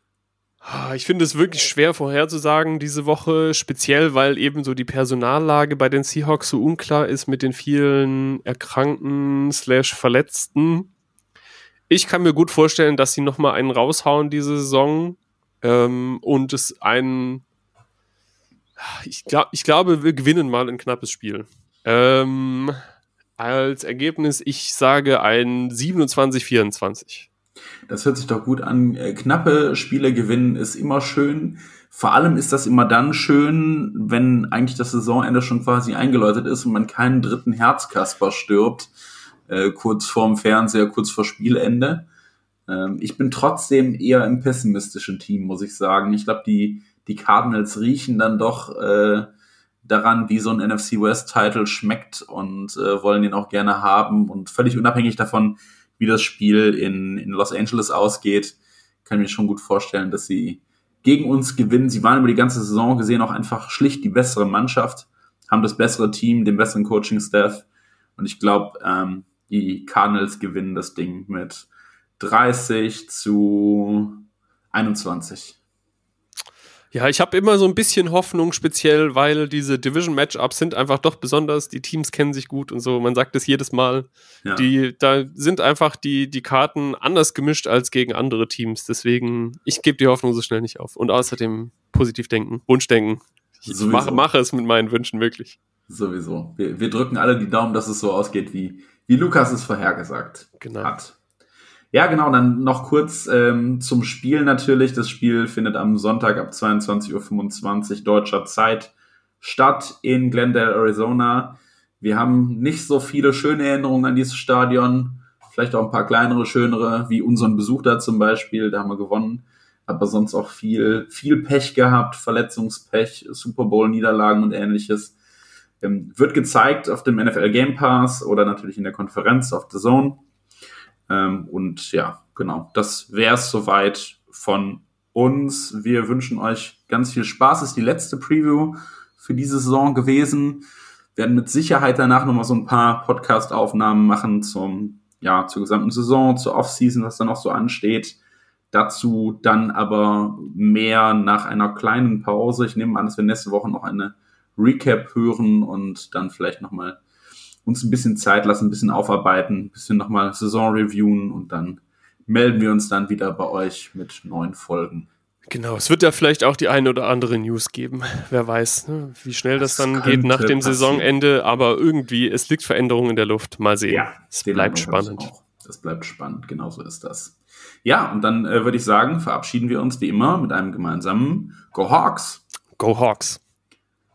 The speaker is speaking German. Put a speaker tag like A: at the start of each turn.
A: Ah, ich finde es wirklich schwer vorherzusagen diese Woche, speziell weil eben so die Personallage bei den Seahawks so unklar ist mit den vielen Erkrankten slash Verletzten. Ich kann mir gut vorstellen, dass sie nochmal einen raushauen diese Saison ähm, und es ein ich, glaub, ich glaube, wir gewinnen mal ein knappes Spiel. Ähm, als Ergebnis, ich sage ein 27-24.
B: Das hört sich doch gut an. Äh, knappe Spiele gewinnen ist immer schön. Vor allem ist das immer dann schön, wenn eigentlich das Saisonende schon quasi eingeläutet ist und man keinen dritten Herzkasper stirbt, äh, kurz vorm Fernseher, kurz vor Spielende. Ähm, ich bin trotzdem eher im pessimistischen Team, muss ich sagen. Ich glaube, die, die Cardinals riechen dann doch äh, daran, wie so ein NFC West Title schmeckt und äh, wollen den auch gerne haben und völlig unabhängig davon, wie das Spiel in, in Los Angeles ausgeht, kann ich mir schon gut vorstellen, dass sie gegen uns gewinnen. Sie waren über die ganze Saison gesehen auch einfach schlicht die bessere Mannschaft, haben das bessere Team, den besseren Coaching-Staff. Und ich glaube, ähm, die Cardinals gewinnen das Ding mit 30 zu 21.
A: Ja, ich habe immer so ein bisschen Hoffnung, speziell, weil diese Division-Matchups sind einfach doch besonders. Die Teams kennen sich gut und so. Man sagt es jedes Mal. Ja. Die, da sind einfach die, die Karten anders gemischt als gegen andere Teams. Deswegen, ich gebe die Hoffnung so schnell nicht auf. Und außerdem positiv denken, Wunschdenken. Ich mache, mache es mit meinen Wünschen möglich.
B: Sowieso. Wir, wir drücken alle die Daumen, dass es so ausgeht, wie, wie Lukas es vorhergesagt genau. hat. Ja, genau, dann noch kurz ähm, zum Spiel natürlich. Das Spiel findet am Sonntag ab 22.25 Uhr deutscher Zeit statt in Glendale, Arizona. Wir haben nicht so viele schöne Erinnerungen an dieses Stadion. Vielleicht auch ein paar kleinere, schönere, wie unseren Besuch da zum Beispiel. Da haben wir gewonnen. Aber sonst auch viel, viel Pech gehabt, Verletzungspech, Super Bowl-Niederlagen und ähnliches. Ähm, wird gezeigt auf dem NFL Game Pass oder natürlich in der Konferenz auf The Zone. Ähm, und ja, genau, das wäre es soweit von uns. Wir wünschen euch ganz viel Spaß. Ist die letzte Preview für diese Saison gewesen. Werden mit Sicherheit danach nochmal so ein paar Podcast-Aufnahmen machen zum, ja, zur gesamten Saison, zur Offseason, was da noch so ansteht. Dazu dann aber mehr nach einer kleinen Pause. Ich nehme an, dass wir nächste Woche noch eine Recap hören und dann vielleicht nochmal uns ein bisschen Zeit lassen, ein bisschen aufarbeiten, ein bisschen nochmal Saison reviewen und dann melden wir uns dann wieder bei euch mit neuen Folgen.
A: Genau, es wird ja vielleicht auch die eine oder andere News geben. Wer weiß, ne, wie schnell das, das dann geht nach dem passieren. Saisonende, aber irgendwie, es liegt Veränderung in der Luft. Mal sehen. Ja, es bleibt spannend.
B: Das bleibt spannend, genauso ist das. Ja, und dann äh, würde ich sagen, verabschieden wir uns wie immer mit einem gemeinsamen Go Hawks!
A: Go Hawks!